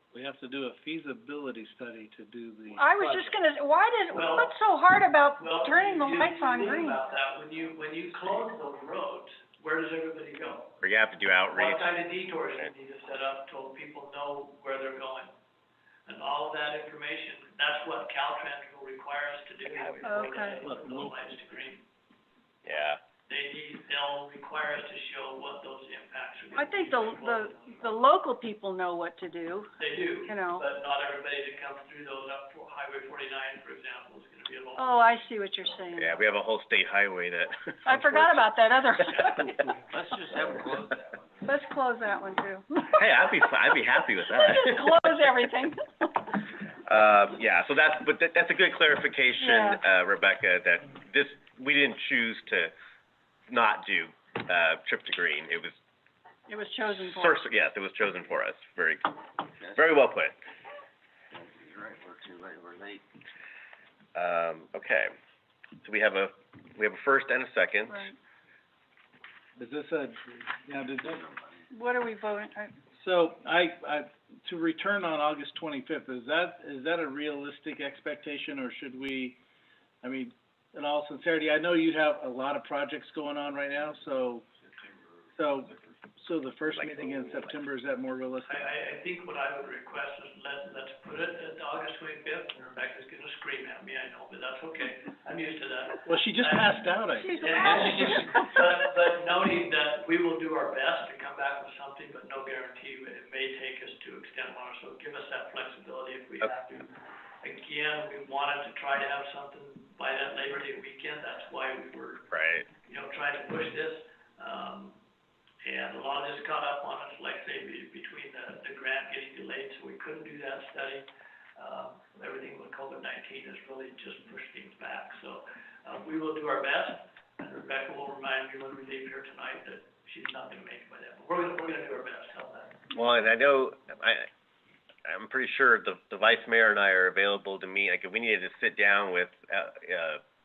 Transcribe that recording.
We have to do a feasibility study to do the. I was just gonna, why did, Well- what's so hard about Well, turning the you- lights you on think green? About that, when you, when you close those roads, where does everybody go? or you have to do outreach. What kind of detours we need to set up till people know where they're going? And all of that information, that's what Caltrans will require us to do before Okay. they put the lights to green. Yeah. They need, they'll require us to show what those impacts are I gonna be. think the, the, the local people know what to do, They do, you know. but not everybody that comes through those up for Highway forty-nine, for example, is gonna be able. Oh, I see what you're saying. Yeah, we have a whole state highway that. I forgot about that other one. Let's just have them close that one. Let's close that one too. Hey, I'd be, fi- I'd be happy with that. Let's just close everything. Um, yeah, so that's, but that, that's a good clarification, uh, Rebecca, that this, we didn't choose to not do, uh, trip to green. It was, It was chosen for. first, yes, it was chosen for us. Very, very well put. You're right, we're too late, we're late. Um, okay. So we have a, we have a first and a second. Right. Is this a, now, did this, What are we voting, I, So I, I, to return on August twenty-fifth, is that, is that a realistic expectation or should we, I mean, in all sincerity, I know you have a lot of projects going on right now, so, so, so the first Like- meeting in September, is that more I, realistic? I, I think what I would request is let, let's put it at August twenty-fifth, and Rebecca's gonna scream at me, I know, but that's okay, I'm used to that. Well, she just passed out, I, she's Yeah. laughing. But, but noting that we will do our best to come back with something, but no guarantee, but it may take us to extend longer, so give us that flexibility if we Okay. have to. Again, we wanted to try to have something by that Labor Day weekend, that's why we were, Right. you know, trying to push this. Um, and a lot of this caught up on us, like say, be- between the, the grant getting delayed, so we couldn't do that study. Um, everything with COVID nineteen has really just pushed things back, so, uh, we will do our best. And Rebecca will remind me when we leave here tonight that she's not gonna make it by then, but we're gonna, we're gonna do our best, how's that? Well, and I know, I, I'm pretty sure the, the vice mayor and I are available to meet, like, if we needed to sit down with, uh, uh,